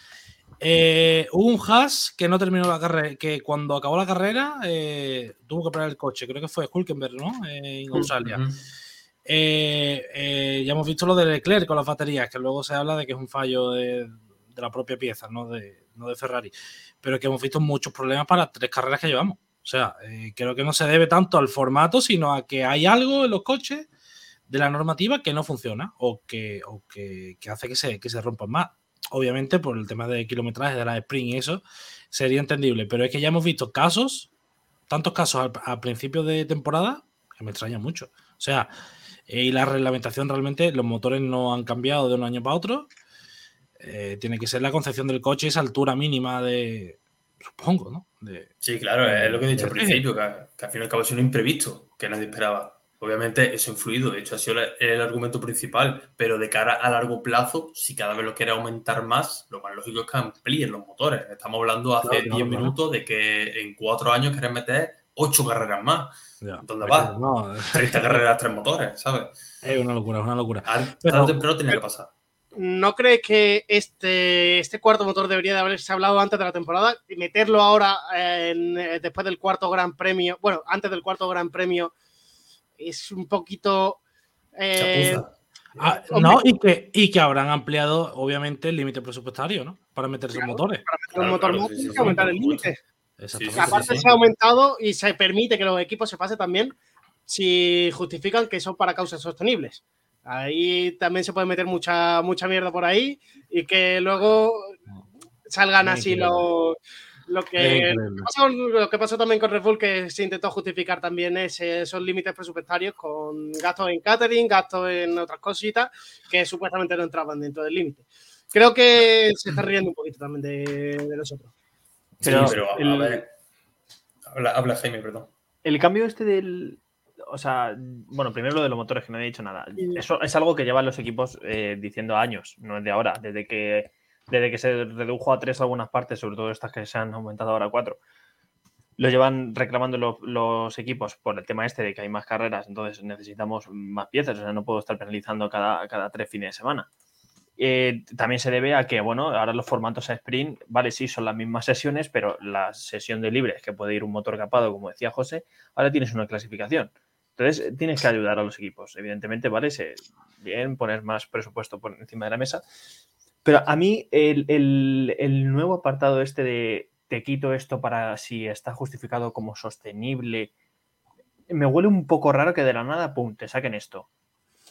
Eh, hubo un Haas que no terminó la carrera, que cuando acabó la carrera tuvo que parar el coche. Creo que fue Hulkenberg, ¿no? en Australia. ya hemos visto lo de Leclerc con las baterías, que luego se habla de que es un fallo de, de la propia pieza, no de, no de Ferrari, pero que hemos visto muchos problemas para las tres carreras que llevamos. O sea, eh, creo que no se debe tanto al formato, sino a que hay algo en los coches de la normativa que no funciona o que, que, hace que se, que se rompan más. Obviamente, por el tema de kilometraje de la sprint y eso, sería entendible, pero es que ya hemos visto casos, tantos casos al, principio de temporada, que me extraña mucho. O sea, eh, y la reglamentación realmente, los motores no han cambiado de un año para otro, eh, tiene que ser la concepción del coche, esa altura mínima de, supongo, ¿no? sí, claro, es lo que he dicho al principio, que, al fin y al cabo es un imprevisto que nadie esperaba. Obviamente eso ha influido, de hecho ha sido el, argumento principal, pero de cara a largo plazo, si cada vez lo quiere aumentar más, lo más lógico es que amplíen los motores. Estamos hablando hace 10 minutos de que en cuatro años quieren meter ocho carreras más. Ya. ¿Dónde Es va? que no, 30 carreras, tres motores, ¿sabes? es una locura, es una locura. Tarde Pero- temprano tenía que pasar. ¿No crees que este, este cuarto motor debería de haberse hablado antes de la temporada y meterlo ahora en- eh, después del cuarto Gran Premio? Bueno, antes del cuarto Gran Premio es un poquito. eh. Ah, hombre. no, y que, y que habrán ampliado, obviamente, el límite presupuestario, ¿no? Para meter esos motores. para meter un Claro, motor claro, más sí, sí, que aumentar el límite. Aparte sí. se ha aumentado y se permite que los equipos se pasen también si justifican que son para causas sostenibles. Ahí también se puede meter mucha, mucha mierda por ahí y que luego salgan así increíble. lo, que, pasó lo que pasó también con Red Bull, que se intentó justificar también ese- esos límites presupuestarios con gastos en catering, gastos en otras cositas que supuestamente no entraban dentro del límite. Creo que se está riendo un poquito también de, de nosotros. Sí, Pero pero, a el- ver. Habla, habla Jaime, perdón. El cambio este del. O sea, bueno, primero lo de los motores, que no he dicho nada. Eso es algo que llevan los equipos eh, diciendo años, no es de ahora. Desde que, desde que se redujo a tres algunas partes, sobre todo estas que se han aumentado ahora a cuatro, lo llevan reclamando lo- los equipos por el tema este de que hay más carreras, entonces necesitamos más piezas. O sea, no puedo estar penalizando cada, cada tres fines de semana. Eh, también se debe a que, bueno, ahora los formatos a sprint, vale, sí, son las mismas sesiones, pero la sesión de libres, que puede ir un motor capado, como decía José, ahora tienes una clasificación. Entonces, eh, tienes que ayudar a los equipos. Evidentemente, ¿vale? Se, bien, poner más presupuesto por encima de la mesa. Pero a mí, el, el- el nuevo apartado este de te quito esto para si está justificado como sostenible, me huele un poco raro que de la nada, pum, te saquen esto.